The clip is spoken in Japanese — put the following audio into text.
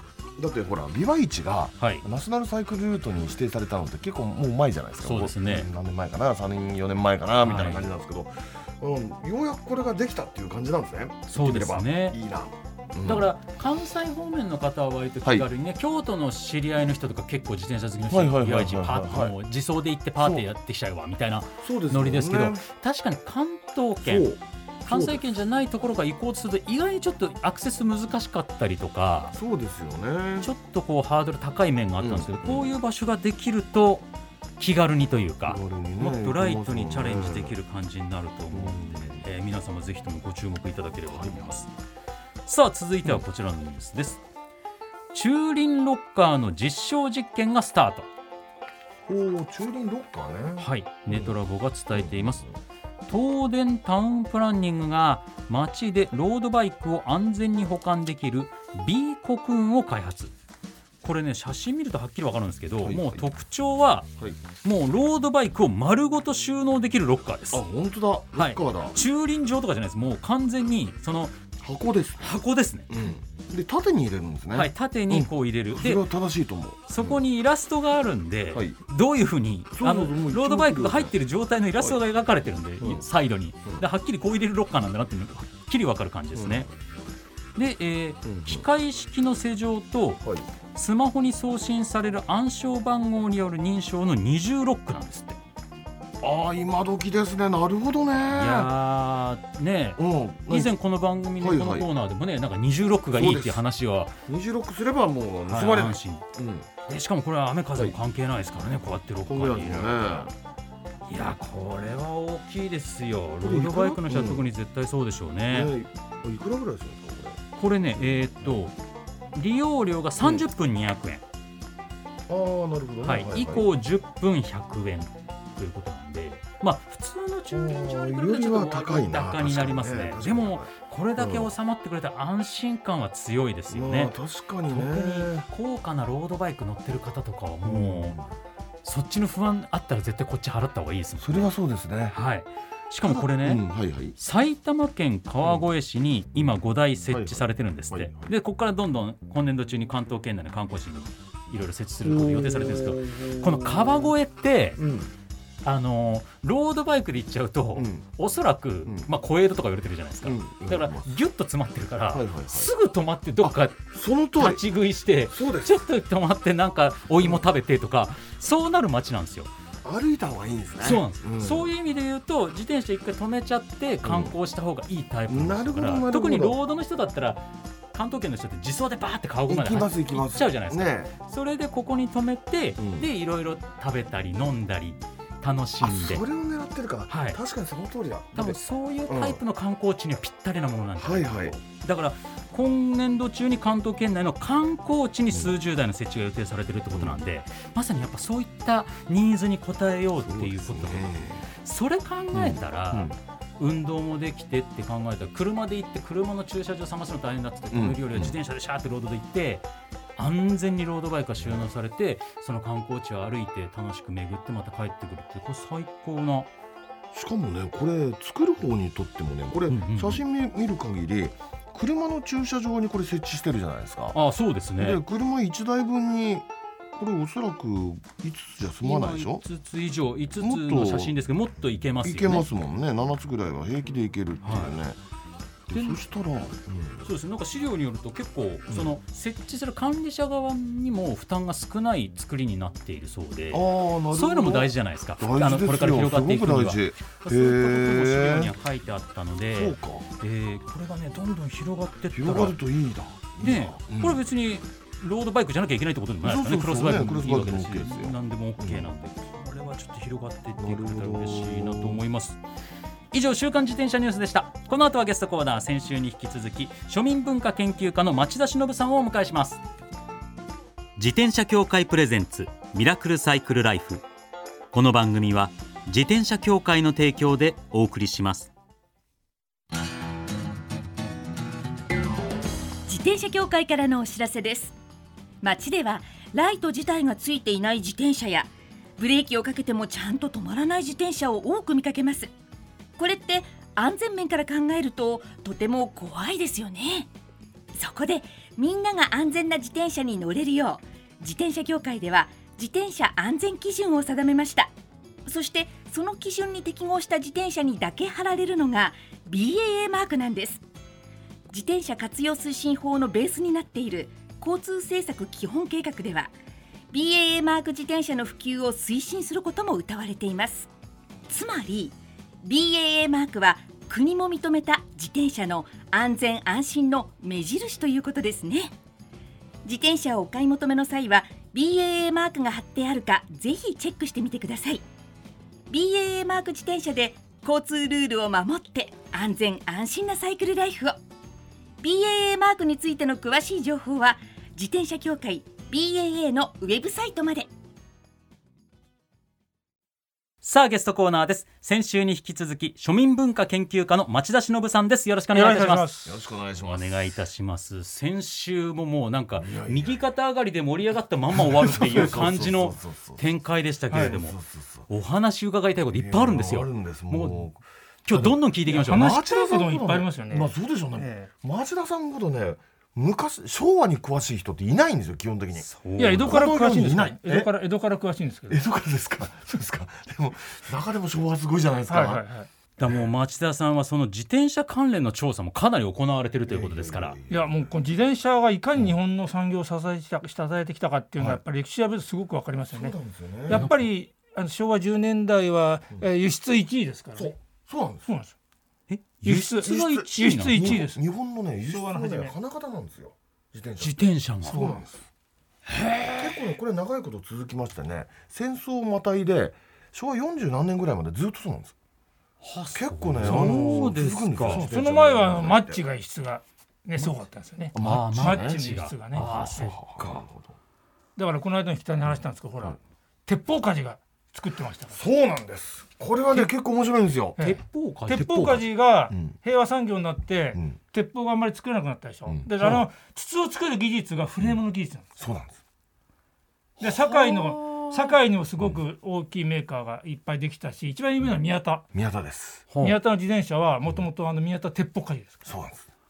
だってほらビワイチがはいナショナルサイクルルートに指定されたのって結構もう前じゃないですかそうですねここ何年前かな3年4年前かなみたはいない感じなんですけど、うん、ようやくこれができたっていう感じなんですねそうですね言ってみればいいな、うんだから関西方面の方は割と気軽にね、京都の知り合いの人とか結構自転車好きの人はいはいがはいはいはい一パーッともう自走で行ってパーティーやってきちゃうわみたいなそうですよノリですけどね確かに関東そ圏う関西圏じゃないところが行こうとすると意外にちょっとアクセス難しかったりとかそうですよねちょっとこうハードル高い面があったんですけど、うんこういう場所ができると気軽にというか、気軽にねもっとライトにチャレンジできる感じになるとう思うんんで、えー皆様ぜひともご注目いただければと思います、さあ続いてはこちらのニュースです、駐輪ロッカーの実証実験がスタートおー駐輪ロッカーねはいんネトラボが伝えています、東電タウンプランニングが街でロードバイクを安全に保管できる B コクーンを開発これね写真見るとはっきり分かるんですけど、はいもう特徴ははい、もうロードバイクを丸ごと収納できるロッカーであす本当だロッカーだ、駐輪場とかじゃないですもう完全にその箱です、箱ですねうん、で縦に入れるんですね、はい縦にこう入れる、それでは正しいと思うそこにイラストがあるんで、はいどういうふうにそうそうあのもう一応ロードバイクが入ってる状態のイラストが描かれてるんで、うんサイドにうんではっきりこう入れるロッカーなんだなっていうのがはっきり分かる感じですね、で、えーうんうん機械式の施錠とはいスマホに送信される暗証番号による認証の二重ロックなんですっていああ今時ですねなるほどねやーねえうん以前この番組のこはいのはいコーナーでもねなんか二重ロックがいいっていう話は26すればもうはい盗まれない、安心うんでしかもこれは雨風も関係ないですからね、こうやってロッカこういうーやつにいねるやこれは大きいですよロードいくらバイクの人は特に絶対そうでしょうね、ねいくらぐらいするんですかこれねえーっと利用料が30分200円、これああなるほどね、はい以降10分100円ということなんでまあ普通の駐輪場に比べるよとりちょはっと高いな割高になりますね確かにでも確かこれだけ収まってくれた安心感は強いですによまあね、確かに特にね高価なロードバイク乗ってる方とかはもう、そっちの不安あったら絶対こっち払った方がいいですもんそれはそうですねはい、しかもこれね、うんはいはい埼玉県川越市に今5台設置されてるんですって、はいはいでここからどんどん今年度中に関東圏内の観光地にいろいろ設置すること予定されてるんですけどどこの川越ってうんあのロードバイクで行っちゃうと、うんおそらく、んまあ、小江戸とか言われてるじゃないですか、うんだからうんまあギュッと詰まってるから、はいはいはいすぐ止まってどっかその通立りち食いしてそうですちょっと止まってなんかお芋食べてとかそうなる街なんですよ、歩いた方がいいんですねそうなんです、そういういう意味で言うと自転車一回止めちゃって観光した方がいいタイプなんですうんなるほどから、なるほど特にロードの人だったら関東圏の人って自走でバーって川越行まできます行きますっちゃうじゃないですか、ねそれでここに止めて、うんでいろいろ食べたり飲んだり楽しあんでそれを狙ってるかはい確かにその通りだ多分だってそういうタイプの観光地にはぴったりなものなんじゃなはいいかとはいだから今年度中に関東圏内の観光地に数十台の設置が予定されているってことなんで、まさにやっぱそういったニーズに応えようっていうことそですねそれ考えたら、うん運動もできてって考えたら車で行って車の駐車場探すの大変だって言ってうんこの料理は自転車でシャーってロードで行って安全にロードバイクが収納されてその観光地を歩いて楽しく巡ってまた帰ってくるってこれ最高なしかもねこれ作る方にとってもねこれうんうんうん写真見見る限り車の駐車場にこれ設置してるじゃないですかあそうですねで車1台分にこれおそらく5つじゃ済まないでしょ今5つ以上5つものっと写真ですけどもっといけますよいねけますもんね7つぐらいは平気でいけるっていうね、ででそしたら、そうですねなんか資料によると結構その設置する管理者側にも負担が少ない作りになっているそうでああなるほどそういうのも大事じゃないですか大あ事のですよこれから広がっていくにはすごく大事そういったことも資料には書いてあったので、そうかえーこれがねどんどん広がってったら広がるといいだね、うんこれ別にロードバイクじゃなきゃいけないってことでもないですからねそうそクうそうロスバイクもいいわけねですしクロスバイクも OK ですよ何でも OK なんで、これはちょっと広がっていってくれたならるほど嬉しいなと思います。以上週刊自転車ニュースでしたこの後はゲストコーナー先週に引き続き庶民文化研究家の町田忍さんをお迎えします自転車協会プレゼンツミラクルサイクルライフこの番組は自転車協会の提供でお送りします自転車協会からのお知らせです街ではライト自体がついていない自転車やブレーキをかけてもちゃんと止まらない自転車を多く見かけますこれって安全面から考えるととても怖いですよねそこでみんなが安全な自転車に乗れるよう自転車協会では自転車安全基準を定めましたそしてその基準に適合した自転車にだけ貼られるのが BAA マークなんです自転車活用推進法のベースになっている交通政策基本計画では BAA マーク自転車の普及を推進することも謳われていますつまり BAA マークは国も認めた自転車の安全安心の目印ということですね自転車をお買い求めの際は BAA マークが貼ってあるかぜひチェックしてみてください BAA マーク自転車で交通ルールを守って安全安心なサイクルライフを BAA マークについての詳しい情報は自転車協会 BAA のウェブサイトまでさあゲストコーナーです先週に引き続き庶民文化研究家の町田忍さんですよろしくお願いいたしますすよろしくお願いしおます願いいたします先週ももうなんかいやいや右肩上がりで盛り上がったまんま終わるっていう感じのそうそうそうそう展開でしたけれどもそうそうそうお話伺いたいこといっぱいあるんですよいやあるん今ですもう日どんどん聞いていきましょう話ましたいこともいっぱいありますよねまあそうでしょうね。え町田さんほどね、昔昭和に詳しい人っていないんですよ基本的に。いや江戸から詳しいんですこのよ世にいない江戸から江戸から詳しいんですけど江戸からですか。 そうですか。でも中でも昭和すごいじゃないですか。はいはいはいだもう町田さんはその自転車関連の調査もかなり行われてるということですからいやもうこの自転車がいかに日本の産業を支えてきた支えてきたかっていうのははいやっぱり歴史調べるとすごくわかりますよそうねな。んですよね。やっぱりあの昭和10年代は、えー輸出1位ですから、ね。そうそうなんですそうなんですよ。え輸輸出が1出位なの輸よ。一位です日本のね輸出昭和のの初ねめ花形なんですよ。自転自車。転車がそうなんです。結構ねこれ長いこと続きましてね、戦争をまたいで昭和四十何年ぐらいまでずっとそうなんです。結構ねあそのうですか続くんですよ自転車その前はマッチが輸出がねすごかったんですよね。あママッチの輸出がね。ああそっなるかほどだからこの間の北に話したんですけどほら、鉄砲鍛冶が作ってましたかそうなんです。これはね結構面白いんですよ。ら。ええ鉄砲か鉄砲鍛冶がうん平和産業になって、うん鉄砲があんまり作れなくなったでしょ、んであの筒を作る技術がフレームの技術なんです、そうなんです。で堺の堺にもすごく大きいメーカーがいっぱいできたし一番有名なのは宮田、宮田です。はあ宮田の自転車はもともとあの宮田鉄砲鍛冶ですかそうなんです。ら